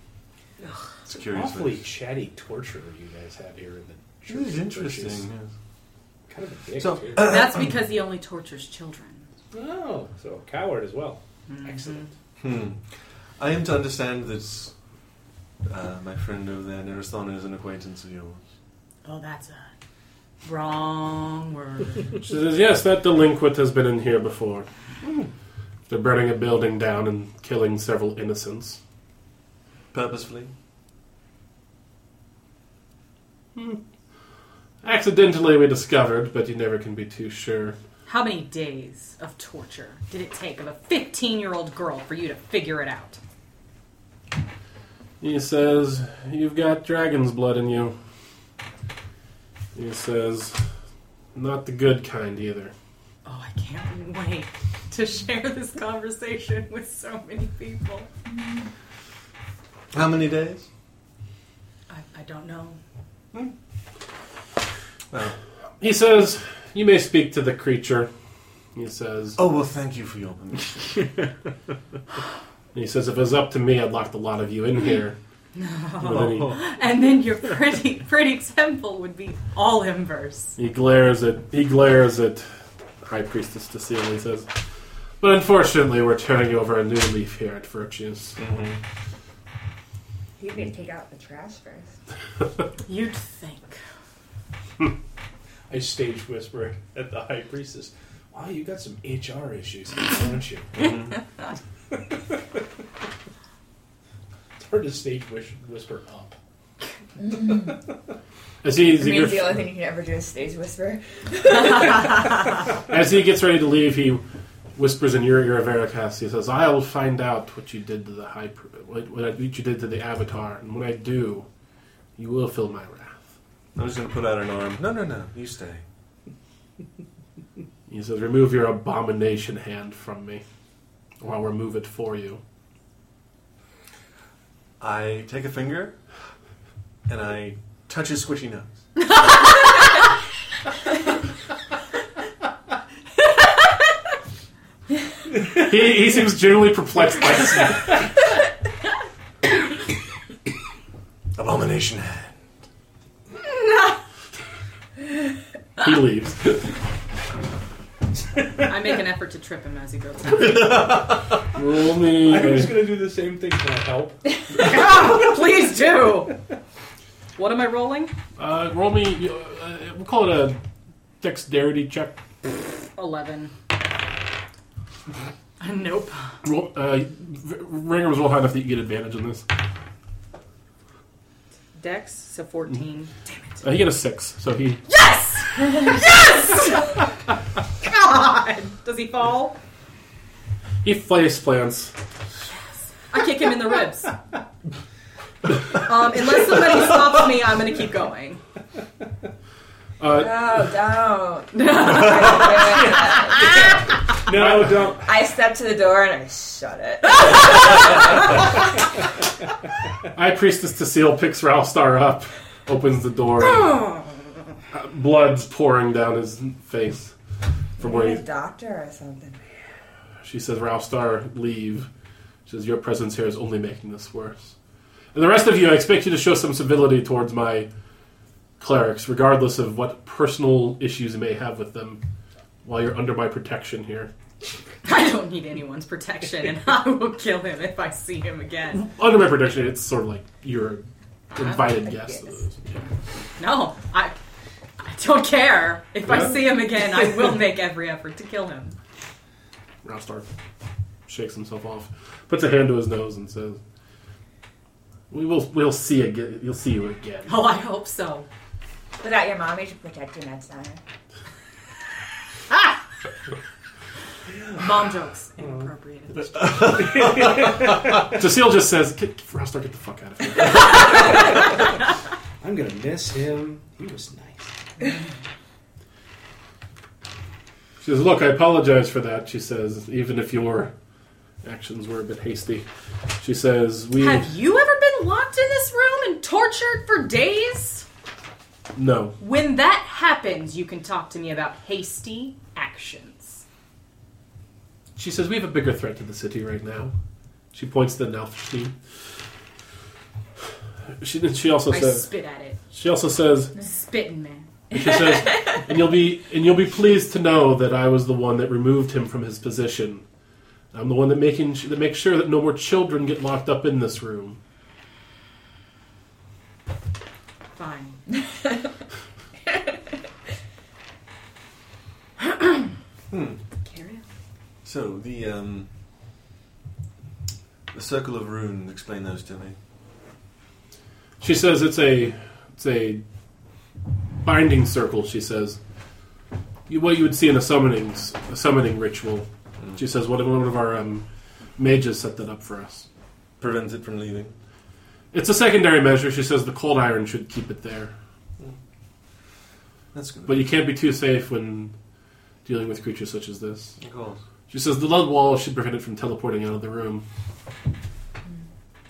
It's a curious. Awfully face. chatty torturer you guys have here in the church. This is interesting. which is yes. Kind of a dick, So- uh, too. That's because he only tortures children. oh, so a coward as well. Excellent. Hmm. I am to understand that uh, my friend over there, Neristhon, is an acquaintance of yours. Oh, that's a wrong word. She says, "Yes, that delinquent has been in here before. They're burning a building down and killing several innocents. Purposefully? Accidentally, we discovered, but you never can be too sure. How many days of torture did it take of a 15 year old girl for you to figure it out? He says, "You've got dragon's blood in you." He says, "Not the good kind either." Oh, I can't wait to share this conversation with so many people. How many days? I, I don't know. Well, He says, "You may speak to the creature." He says, oh, well, thank you for your permission. "He says if it was up to me, I'd locked a lot of you in here." With any- And then your pretty, pretty temple would be all inverse. He glares at he glares at High Priestess Cecile and he says, But unfortunately we're turning over a new leaf here at Virtues. You can take out the trash first. You'd think. I stage whispered at the high priestess. Wow, you got some HR issues, don't you? it's hard to stage whis- whisper up. As he, I as, he mean, the gets, only thing you can ever do is stage whisper. as he gets ready to leave, he whispers in your ear of Ericas, he says, I'll find out what you did to the high Pri- what, what you did to the Avatar, and when I do, you will feel my wrath. I'm just going to put out an arm. No, no, no. You stay. He says, Remove your abomination hand from me. Or I'll remove it for you. I take a finger and I touch his squishy nose. He, he seems genuinely perplexed by this. Abomination hand. He leaves. I make an effort to trip him as he goes down. Roll me. I'm just gonna do the same thing for help. Please do! What am I rolling? Uh, roll me. Uh, we'll call it a dexterity check. Eleven. nope. Roll, uh, v- Ringer was roll high enough that you get advantage on this. Uh, Dex, so fourteen. Uh, he got a six, so he God, does he fall? he face plants. I kick him in the ribs. Um, unless somebody stops me, I'm gonna keep going. Uh, No, don't. I No, don't. step to the door and I shut it. High Priestess Tassil picks Ralstar up, opens the door. and, uh, blood's pouring down his face from where Need he a doctor or something. She says, Ralph Star, leave. She says, Your presence here is only making this worse. And the rest of you, I expect you to show some civility towards my clerics, regardless of what personal issues you may have with them, while you're under my protection here. I don't need anyone's protection, and I will kill him if I see him again. Under my protection, it's sort of like you're an invited guest. Yes. No, I, I don't care. If I Yeah. see him again, I will make every effort to kill him. Ralph Star shakes himself off, puts a hand to his nose, and says, "We will, we'll see again. You'll see you again." Oh, I hope so. Without your mommy to protect you next time. Mom jokes inappropriate. at this time. Cecile just says, get, "Ralph Star, get the fuck out of here." I'm gonna miss him. He was nice. She says, Look, I apologize for that, she says, even if your actions were a bit hasty. She says, We. Have you ever been locked in this room and tortured for days? No. When that happens, you can talk to me about hasty actions. She says, We have a bigger threat to the city right now. She points to the Nalfstein. She, then she also I says, spit at it. She also says, Spitting man. She says, and you'll be and you'll be pleased to know that I was the one that removed him from his position. I'm the one that making that makes sure that no more children get locked up in this room. Fine. Carry on. So the um, the circle of runes. Explain those to me. She says it's a it's a binding circle. She says you, what you would see in a summoning a summoning ritual. She says one of, one of our um, mages set that up for us. Prevents it from leaving. It's a secondary measure. She says the cold iron should keep it there, That's good. but you can't be too safe when dealing with creatures such as this. of course. She says the lead wall should prevent it from teleporting out of the room.